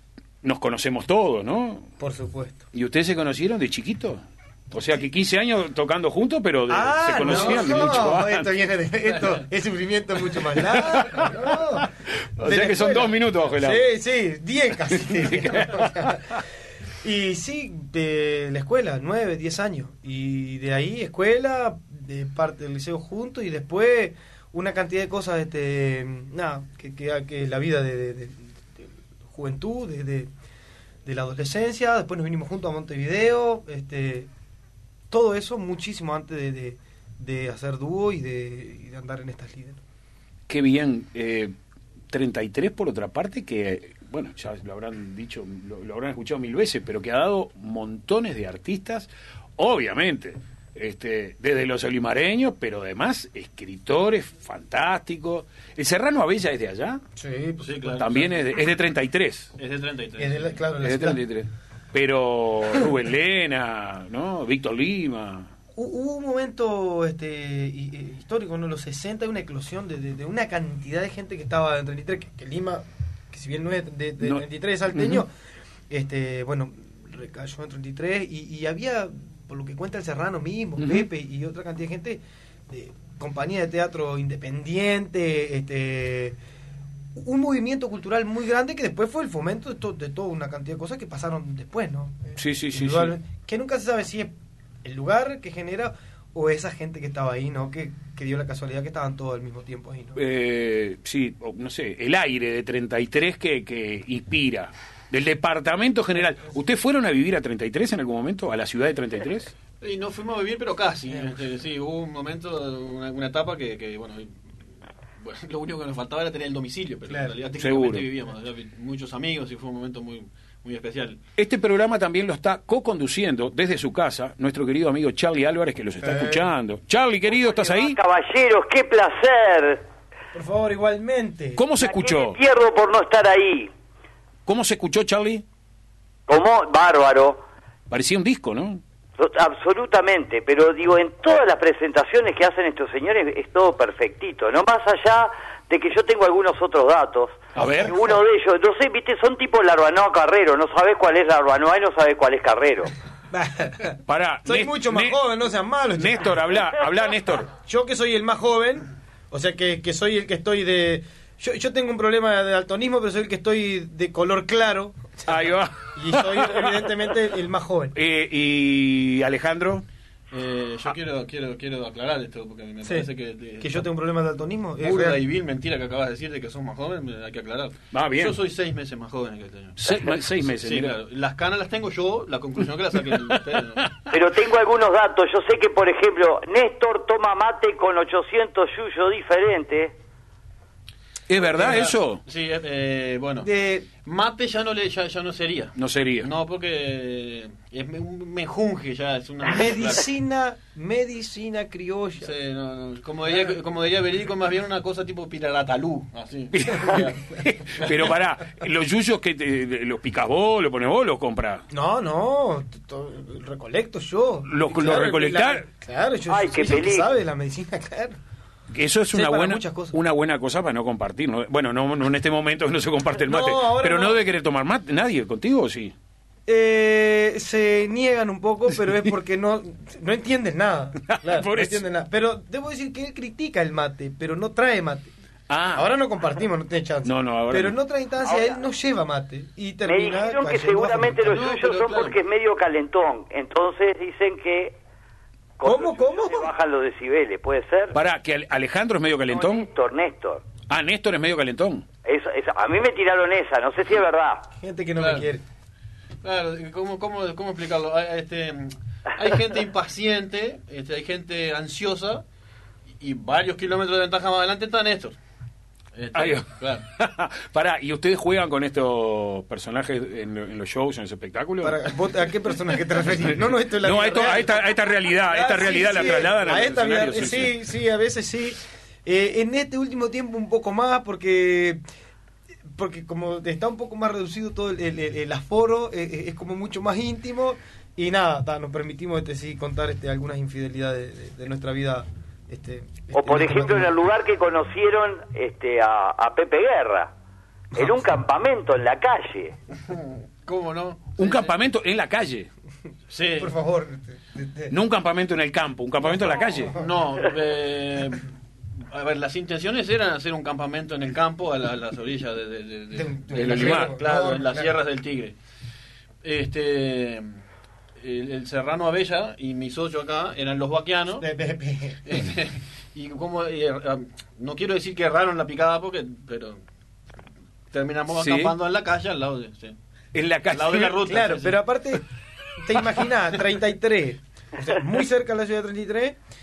nos conocemos todos, ¿no? Por supuesto. ¿Y ustedes se conocieron de chiquitos? O sea que 15 años tocando juntos, pero de, ah, se conocían no, de mucho antes. Esto, viene de, esto es sufrimiento mucho más largo. No. O sea que escuela. son dos minutos bajo el agua. Sí, sí, 10 casi. Y sí, de la escuela, 9, 10 años. Y de ahí escuela, de parte del liceo juntos y después una cantidad de cosas, este, nada, que, que, que la vida de, de, de, de juventud, de, la adolescencia, después nos vinimos juntos a Montevideo, este, todo eso muchísimo antes de, hacer dúo y de, y andar en estas líderes. Qué bien, eh, 33 por otra parte que bueno, ya lo habrán dicho, lo, lo, habrán escuchado mil veces, pero que ha dado montones de artistas, obviamente, este, desde los olimareños, pero además escritores fantásticos. ¿El Serrano Abella es de allá? Sí, pues sí, claro. También es de, es de 33. Es de 33. Es de, claro, es de 33. Pero Rubén Lena, ¿no? Víctor Lima. Hubo un momento este, histórico, ¿no? Los 60, una eclosión de, de, de una cantidad de gente que estaba en 33, que, que Lima que si bien no es de, de no. 33 salteño, uh -huh. este, bueno, recayó en 33 y, y, había, por lo que cuenta el Serrano mismo, uh -huh. Pepe y otra cantidad de gente, de compañía de teatro independiente, este un movimiento cultural muy grande que después fue el fomento de, to, de toda una cantidad de cosas que pasaron después, ¿no? Sí, sí, sí, sí, Que nunca se sabe si es el lugar que genera o esa gente que estaba ahí, ¿no? Que, que, dio la casualidad que estaban todos al mismo tiempo ahí, ¿no? Eh, sí, no sé, el aire de 33 que, que inspira, del departamento general. ¿Ustedes fueron a vivir a 33 en algún momento, a la ciudad de 33? Y no fuimos a vivir, pero casi. Este, sí, hubo un momento, una, una etapa que, que, bueno, bueno, lo único que nos faltaba era tener el domicilio, pero Claro. en realidad técnicamente Seguro. vivíamos allá, vi- muchos amigos y fue un momento muy, muy especial. Este programa también lo está co-conduciendo desde su casa nuestro querido amigo Charlie Álvarez, que los está escuchando. Charlie, querido, ¿estás ahí? Caballeros, qué placer. Por favor, igualmente. ¿Cómo se ¿A qué escuchó? me pierdo por no estar ahí. ¿Cómo se escuchó, Charlie? Como bárbaro. Parecía un disco, ¿no? So- Absolutamente, pero digo, en todas las presentaciones que hacen estos señores es todo perfectito, no más allá de que yo tengo algunos otros datos. A ver. Uno de ellos, no sé, viste, son tipo Larbanoa Carrero, no sabes cuál es Larbanoa y no sabes cuál es Carrero. Pará. soy Né- mucho más Né- joven, no sean malos. chicos. Néstor, habla, habla, Néstor. Yo que soy el más joven, o sea que, que soy el que estoy de... Yo, yo tengo un problema de daltonismo, pero soy el que estoy de color claro. Ahí va. Y soy evidentemente el más joven. Eh, y Alejandro, Eh, Ah. yo quiero, quiero, quiero aclarar esto porque me Sí. parece que, que, yo tengo un problema de daltonismo. es burda real. y vil mentira que acabas de decir de que sos más joven, me- hay que aclarar. Ah, bien. Yo soy seis meses más joven que este año. se- seis meses. Sí, mirá. claro. Las canas las tengo yo, la conclusión que la saqué ustedes. ¿no? Pero tengo algunos datos, yo sé que, por ejemplo, Néstor toma mate con 800 yuyo diferentes. ¿Es verdad eso? Sí, eh, eh, bueno. De- Mate ya no le ya, ya no sería. No sería. No, porque es me- un mejunje ya, es una Medicina, medicina criolla. Sí, no, no, Como diría, como diría Verídico, más bien una cosa tipo piraratalú, así. Pero pará, los yuyos que te- los picas vos, los pones vos, los compras. No, no, t- t- recolecto yo. ¿Lo- Claro, lo recolectás? la- claro, yo, Ay, yo qué soy el que peligro. sabe la medicina, claro. Eso es Sí, una para buena, muchas cosas. una buena cosa para no compartir. ¿no? Bueno, no, no en este momento que no se comparte el No, mate. ahora pero no. no. debe querer tomar mate nadie contigo, ¿o sí. Eh, se niegan un poco, pero es porque no, no entienden nada. Claro, Por no eso. entienden nada. Pero debo decir que él critica el mate, pero no trae mate. Ah, Ahora no compartimos, no tiene chance. No, no, ahora pero no. en otra instancia Ahora- él no lleva mate. Y Me termina dijeron que cayendo seguramente a los fruta. No, suyos pero son claro. porque es medio calentón. Entonces dicen que. con ¿Cómo, los yuyos cómo? se bajan los decibeles, ¿puede ser? Pará, que Ale- Alejandro es medio No, calentón. Néstor, Néstor. Ah, Néstor es medio calentón. Eso- eso- a mí me tiraron esa, no sé si es verdad. Gente que no Claro. me quiere. Claro, ¿cómo, cómo, cómo explicarlo? Hay, este, hay gente impaciente, este, hay gente ansiosa y varios kilómetros de ventaja más adelante está Néstor. Este, Ahí va. claro. Pará, ¿y ustedes juegan con estos personajes en, lo- en los shows, en los espectáculos? Para- ¿vos- ¿A qué personaje te referís? No, no, esto es la no, a, vida esto- real. a esta, a esta realidad, a esta Ah, sí, realidad la sí, trasladan a al esta vida- escenario, sí, sí. sí, sí, a veces sí. Eh, en este último tiempo un poco más porque porque como está un poco más reducido todo el, el- el- el aforo, eh, eh, es como mucho más íntimo y nada, ta, nos permitimos este sí contar este, algunas infidelidades de, de- de nuestra vida. Este, O este, por no ejemplo, en tan- el lugar que conocieron este, a, a Pepe Guerra, en Ah, un campamento en la calle. ¿Cómo no? Un Sí, campamento en la calle, Sí. Por favor. este, este, no un campamento en el campo, un campamento en la calle. No, eh, a ver, las intenciones eran hacer un campamento en el campo a, la- a las orillas de, de- de- de- De- de del la Olimar. sierra, claro, en las Claro. sierras del Tigre. Este, el, el serrano Abella y mis ocho acá eran los vaquianos. de- de- de- Este, y como eh, eh, no quiero decir que erraron la picada porque, pero terminamos Sí. acampando en la calle al lado de, sí. En la Al lado de la calle. ruta. Claro, sí, sí. pero aparte, te imaginas, 33, o sea, muy cerca de la ciudad de 33,